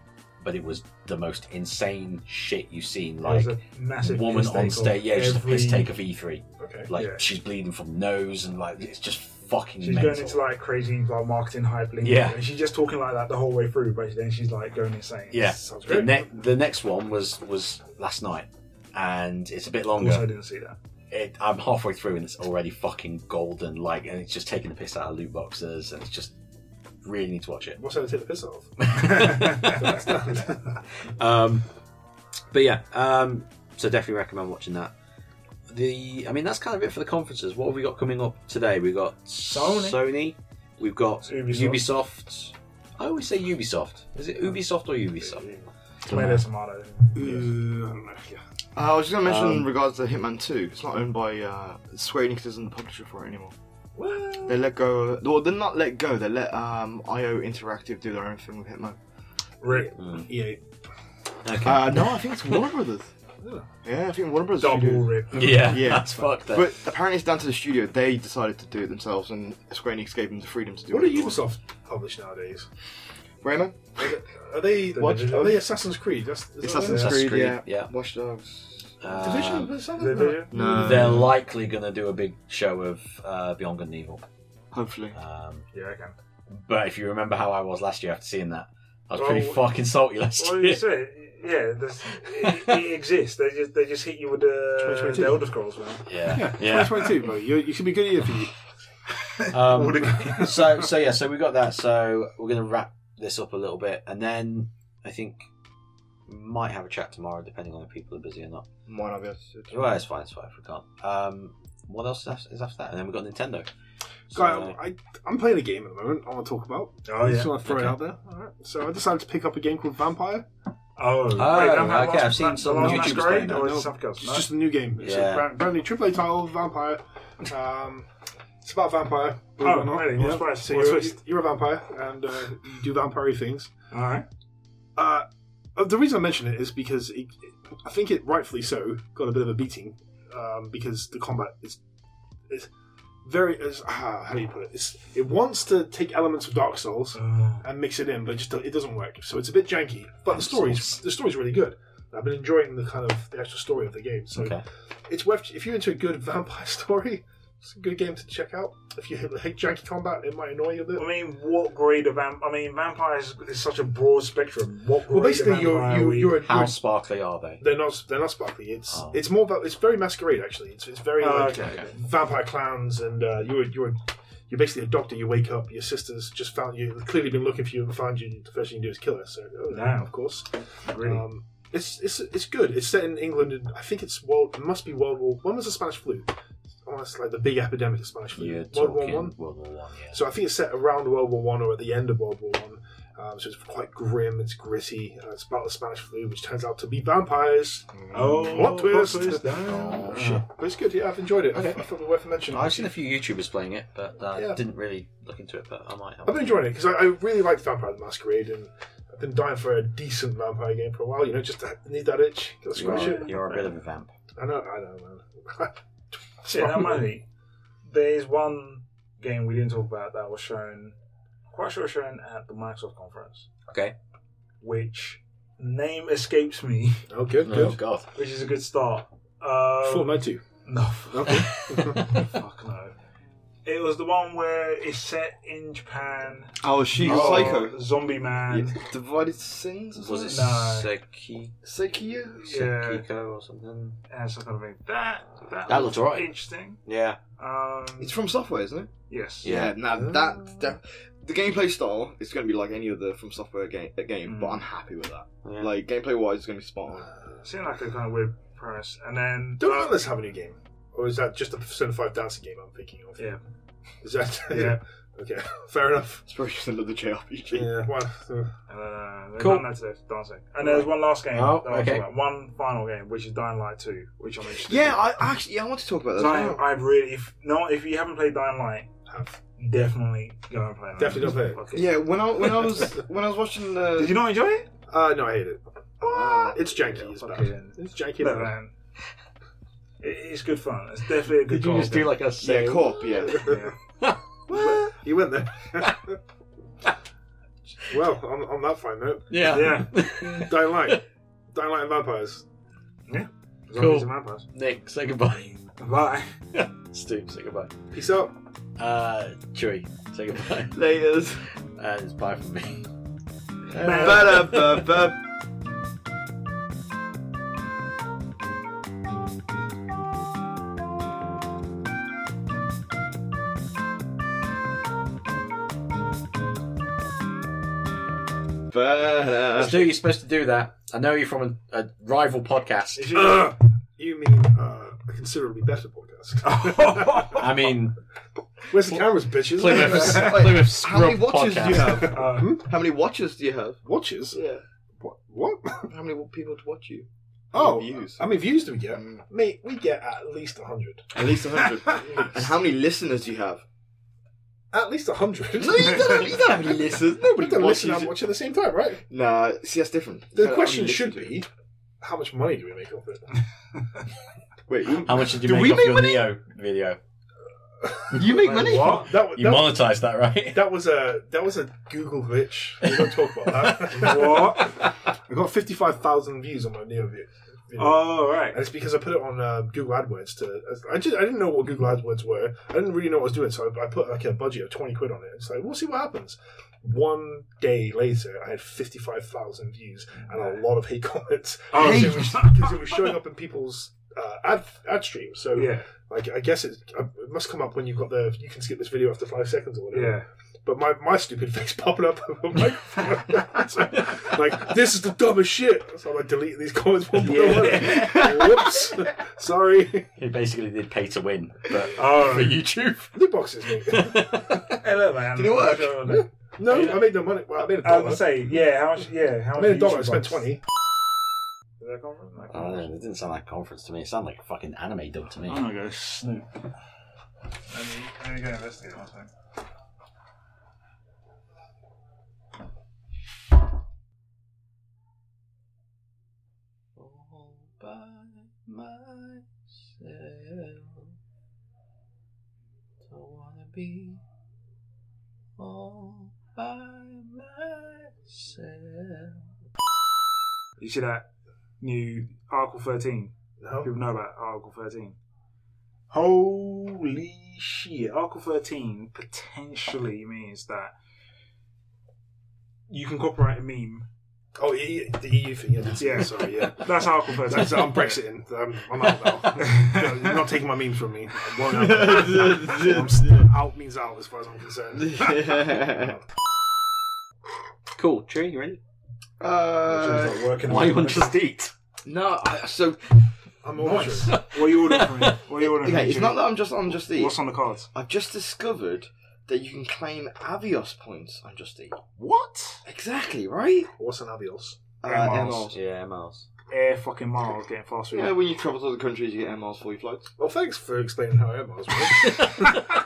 but it was the most insane shit you've seen. There was Like a massive woman piss on take of stage, yeah, just a every- piss take of E E3. Okay. Like Yeah. she's bleeding from nose and like it's just fucking She's mental. going into like crazy like marketing hype. lingo, Yeah. and she's just talking like that the whole way through. But then she's like going insane. Yeah. sounds The, great. ne- the next one was was last night, and it's a bit longer. also, I didn't see that. It, I'm halfway through and it's already fucking golden, like, and it's just taking the piss out of loot boxes, and it's just really need to watch it. What's that to take the piss off? um, but yeah, um, so definitely recommend watching that. The, I mean, that's kind of it for the conferences. What have we got coming up today? We've got Sony. We've got Ubisoft. Ubisoft. I always say Ubisoft. Is it Ubisoft or Ubisoft? Tomato, tomato. Uh, I was just going to mention Um, in regards to Hitman 2, it's not owned by uh, Square Enix, isn't the publisher for it anymore. They let go. Well, they're not let go. They let um, IO Interactive do their own thing with Hitman. Rick. Mm. EA. Okay. Uh, no, I think it's Warner Brothers. Yeah, I think Warner Brothers. Double Studio. rip. Yeah, that's fucked then. But apparently, it's down to the studio. They decided to do it themselves, and Square Enix gave them the freedom to do What it. do Ubisoft publish nowadays? Rayman? Are they The what? Division? Are they Assassin's Creed? That's, is that Assassin's what they- Creed, yeah. yeah. Watch Dogs. Division? Um, Is that what- Division? No. They're likely going to do a big show of uh, Beyond Good and Evil. Hopefully. Um, yeah, I can. But if you remember how I was last year after seeing that, I was Well, pretty fucking salty last Well, year. you said it. yeah, there's- it, it exists. They just they just hit you with the, 2022. the Elder Scrolls, man. Yeah. Yeah. 2022, bro. You, you should be good year for you. Um, so, so yeah, so we got that. So we're going to wrap this up a little bit, and then I think might have a chat tomorrow, depending on if people are busy or not. Might not be able to do it. Well, it's fine, it's fine if we can't. Um, what else is after, is after that? And then we got Nintendo. uh, Guy, I, I'm playing a game at the moment. I want to talk about. Oh, I yeah. just want to throw Okay. it out there. All right. So I decided to pick up a game called Vampire. Oh, wait, Vampire Masquerade- Vampire Masquerade, or is it something else? It's No. just a new game. It's Yeah. a brand, brand new AAA title, Vampire. Um, it's about a vampire. Oh, Or not. really? What surprise. So What you're, twist? you're a vampire, and uh, you do vampire things. All right. Uh, uh, the reason I mention it is because it, I think it rightfully so got a bit of a beating um, because the combat is is very is, ah, how do you put it? It's, it wants to take elements of Dark Souls Uh-huh. and mix it in, but it just it doesn't work. So it's a bit janky. But the story's the story's really good. I've been enjoying the kind of the actual story of the game. So Okay. it's worth if you're into a good vampire story. It's a good game to check out. If you hate janky combat, it might annoy you a bit. I mean, what grade of vamp? I mean, vampires is such a broad spectrum. What grade Well, basically, of you're- vampire you- are we- you're a- How sparkly are they? They're not. They're not sparkly. It's it's more. va- It's very masquerade actually. It's, it's very Oh, like okay, okay. vampire clowns, and uh, you're you're you're basically a doctor. You wake up. Your sister's just found you. Clearly been looking for you and found you. The first thing you do is kill her. So oh, Damn. of course. Really? Um, It's it's it's good. It's set in England. And I think it's world. It must be World War. When was the Spanish flu? Oh, it's like the big epidemic of Spanish flu. You're World War talking One. World War One, yeah. So I think it's set around World War One or at the end of World War One. Um, so it's quite grim. It's gritty. Uh, it's about the Spanish flu, which turns out to be vampires. Oh, what plot twist! twist. Oh, shit. But it's good. Yeah, I've enjoyed it. I I thought it was worth a mention. I've seen a few YouTubers playing it, but uh, Yeah. didn't really look into it. But I might have. I've been enjoying it because I, I really like Vampire the Masquerade, and I've been dying for a decent vampire game for a while. You know, just to need that itch, gotta You scratch are, it. you are a bit of a vamp. I know, I know, man. Yeah, that might be. There's one game we didn't talk about that was shown, quite sure it was shown at the Microsoft conference, Okay. which name escapes me, Oh, good, Oh, good. God. which is a good start. Um, Fortnite 2. No. Okay. Fuck no. It was the one where it's set in Japan. Oh, she's Oh, psycho. Zombie man. Divided Sins? or Was it something? No. Seki, Sekiro? Yeah, Sekiko or something? yeah some kind of thing. That that, That looks looks alright. interesting. Yeah. Um, It's from software, isn't it? Oh. yes. Yeah. Yeah, now that, that the gameplay style is going to be like any other from software game, game but I'm happy with that. Yeah. Like gameplay wise, it's going to be spot on. Seemed like a kind of weird premise, and then Don't uh, let us have a new game. Or is that just the Persona 5 dancing game I'm thinking of? Yeah. Is that. Yeah. okay, fair enough. It's probably just another JRPG. Yeah, well, uh, And then, uh, they've Cool. done that today, dancing. And there's one last game. Oh, that I'll talk okay. about. One final game, which is Dying Light 2, which I'm interested Yeah, in. I actually yeah, I want to talk about that. So I, I really, if no, if you haven't played Dying Light, have- definitely go and play that. Definitely go play it. Fuck Yeah, when I when I was when I was watching the Did you not enjoy it? uh, no, I hate it. Ah, It's janky, it's fuck bad. it then. It's janky, No, man. man. It, it's good fun. It's definitely a good Did you co-op just do game. like a yeah, say? co-op, yeah. Yeah. What? You went there. well, on, on that fine note, Yeah. Yeah. Dying Light. Dying Light and Vampires. Zombies and vampires. Nick, say goodbye. Bye. Stu, say goodbye. Peace out. Uh, Chewy, say goodbye. Layers. And it's bye from me. Ba-da-ba-ba. Ba-da. Stu, you're supposed to do that. I know you're from a, a rival podcast. Uh, you mean uh, a considerably better podcast? I mean, Where's the cameras, bitches? Plymouth's, Wait, Plymouth's How many Scrub watches do you podcast. have? How many watches do you have? uh, Watches? Yeah. What? what? How many people to watch you? Oh, Views. how many views do we get? Mm. Mate, we get at least 100. At least 100. and how many listeners do you have? At least 100. No, you don't, you don't have any listeners. we Nobody don't watches listen you. and watch at the same time, right? Nah, see, that's different. How The many question listen should do you- be how much money do we make off it? Wait, you, How much did you Do make we off make your money? Neo video? you make money? That, wa- You that, monetized that, right? that was a that was a Google glitch. We don't talk about that. What? I got fifty five thousand views on my Neo view. video. Oh, right. And it's because I put it on uh, Google AdWords to. I just I didn't know what Google AdWords were. I didn't really know what I was doing, so I, I put like a budget of twenty quid on it. It's like we'll see what happens. One day later, I had fifty five thousand views and a lot of hate comments Oh, because so it, was- 'cause it was showing up in people's uh, ad ad streams. So Yeah. like I guess it's, uh, it must come up when you've got the you can skip this video after five seconds or whatever. Yeah. But my, my stupid face popping up on my so, like this is the dumbest shit. So I'm like deleting these comments one by one. Whoops, sorry. He basically did pay to win, but Oh. for YouTube. Loot boxes, mate. Hey, look, man. Did it work? No, I made no money. Well, I made a I was dollar. gonna say, yeah, how much? Yeah, how I much? made a dollar. I YouTube spent bucks? twenty. Did that come from? Like, I don't know, it didn't sound like conference to me. It sounded like a fucking anime dub to me. I'm gonna go snoop. Let me, let me go investigate one second. All by myself. Don't wanna be all by myself. You see that new Article 13? No, People know about Article 13. Holy shit. Article 13 potentially means that you can copyright a meme. oh E- the EU thing. Yeah, that's, Yeah. yeah, sorry. Yeah, That's Article 13. that's, I'm Brexiting. I'm, I'm out now. No, You're not taking my meme from me. I won't have- I'm still- out means out as far as I'm concerned. Cool, Chewy, you ready? Uh, Not working. Why you want just eat? No, I, so I'm Nice. ordering. What are you ordering for me? What are you ordering for Okay, me, it's Jimmy? not that I'm just I'm just eat. What's on the cards? I've just discovered that you can claim Avios points on Just Eat. What? Exactly right. What's an Avios? Uh, Air miles. MLs. Yeah, miles. Air fucking miles getting fast food. Yeah, when you travel to other countries, you get miles for your flights. Well, thanks for explaining how air miles work.